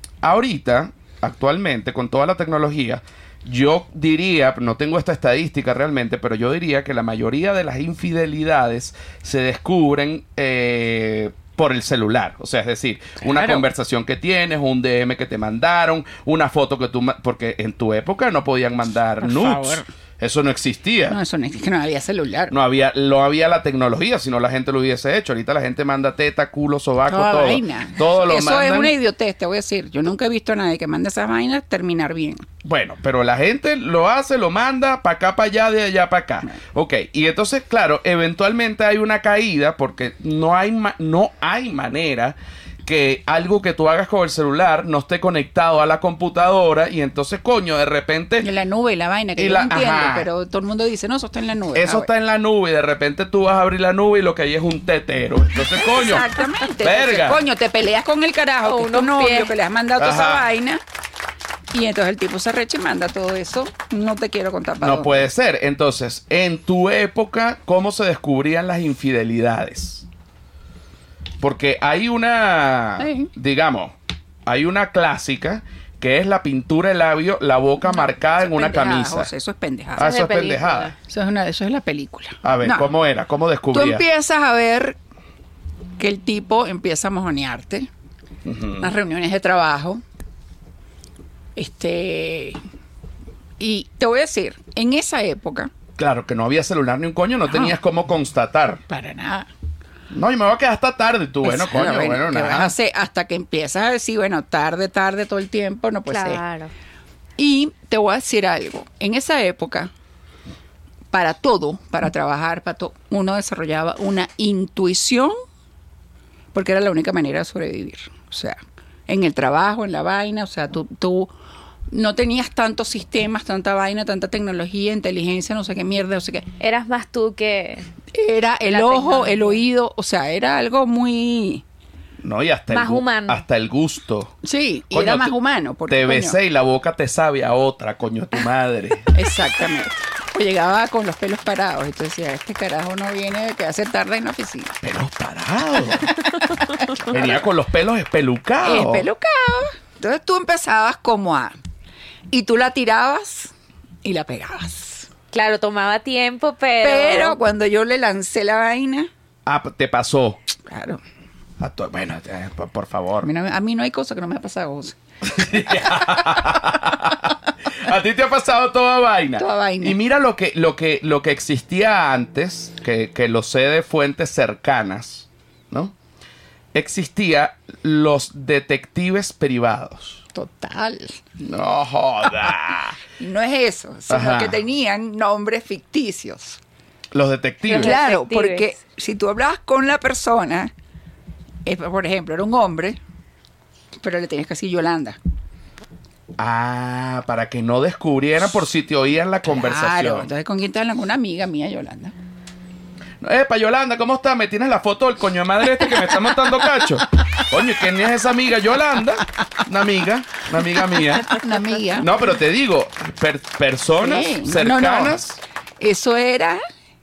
Ahorita, actualmente, con toda la tecnología, yo diría, no tengo esta estadística realmente, pero yo diría que la mayoría de las infidelidades se descubren eh, por el celular. O sea, es decir, una Claro. conversación que tienes, un DM que te mandaron, una foto que tú... ma- Porque en tu época no podían mandar Por nudes. favor. Eso no existía. No, eso no es que no había celular. No había, no había la tecnología, si no la gente lo hubiese hecho. Ahorita la gente manda teta, culo, sobaco, Toda todo. vaina. Todo lo Eso es mandan. una idiotez, te voy a decir. Yo nunca he visto a nadie que mande esas vainas terminar bien. Bueno, pero la gente lo hace, lo manda para acá, para allá, de allá para acá. Ok, y entonces, claro, eventualmente hay una caída porque no hay, ma- no hay manera que algo que tú hagas con el celular no esté conectado a la computadora y entonces, coño, de repente... En la nube, la vaina, que Y yo la- no entiendo, ajá. pero todo el mundo dice, no, eso está en la nube. Eso Ah, está en la nube y de repente tú vas a abrir la nube y lo que hay es un tetero. Entonces, bueno. coño. Exactamente. Verga. Entonces, coño, te peleas con el carajo, O que es tu unos novio, pies. que le has mandado toda esa Ajá. vaina. Y entonces el tipo se recha y manda todo eso. No te quiero contar para No puede ser. Entonces, en tu época, ¿cómo se descubrían las infidelidades? Porque hay una, Sí. digamos, hay una clásica que es la pintura de labio, la boca marcada en una camisa. eso es Ah, pendejada. eso es Eso es de pendejada. Eso, es una, eso es la película. A ver, No. ¿cómo era? ¿Cómo Tú descubrías? empiezas a ver que el tipo empieza a mojonearte. Las reuniones de trabajo. Este. Y te voy a decir, en esa época, Claro, que no había celular ni un coño, no, No. tenías cómo constatar. para nada. No, y me voy a quedar hasta tarde. Tú, bueno, Pues, coño, bueno, bueno, ¿qué vas a nada. hacer? Hasta que empiezas a decir, bueno, tarde, tarde todo el tiempo, no puede ser. claro. Y te voy a decir algo. En esa época, para todo, para trabajar, para todo, uno desarrollaba una intuición porque era la única manera de sobrevivir. O sea, en el trabajo, en la vaina, o sea, tú, tú no tenías tantos sistemas, tanta vaina, tanta tecnología, inteligencia, no sé qué mierda, no sé qué. Eras más tú que. Era el La ojo, tecnología. el oído, o sea, era algo muy... No, y hasta, Más el, gu- humano. hasta el gusto. Sí, y Coño, era más te- humano. Porque, Te coño, besé y la boca te sabe a otra, coño, tu madre. Exactamente. O llegaba con los pelos parados. Y tú decías, este carajo no viene de que hace tarde en la oficina. pelos parados. Venía con los pelos espelucados. Es pelucado. Entonces tú empezabas como a. Y tú la tirabas y la pegabas. Claro, tomaba tiempo, pero. Pero cuando yo le lancé la vaina, Ah, te pasó. claro. A tu- bueno, eh, por, por A favor. mí, no, a mí no hay cosa que no me ha pasado. José. A ti te ha pasado toda vaina. Toda vaina. Y mira lo que, lo que, lo que existía antes, que, que lo sé de fuentes cercanas, ¿no? Existía los detectives privados. Total. No joda. No es eso, sino Ajá. que tenían nombres ficticios. los detectives. Los Claro, detectives. porque si tú hablabas con la persona, eh, por ejemplo, era un hombre, pero le tenías que decir Yolanda. Ah, para que no descubrieran por si te oían la Claro, conversación. entonces con quién te hablan, con una amiga mía, Yolanda. Epa, Yolanda, ¿cómo estás? ¿Me tienes la foto del coño de madre este que me está montando cacho? Coño, ¿quién es esa amiga? Yolanda, una amiga, una amiga mía. Ah, Una amiga. No, pero te digo, per- personas Sí, no, no, no. cercanas. Eso era.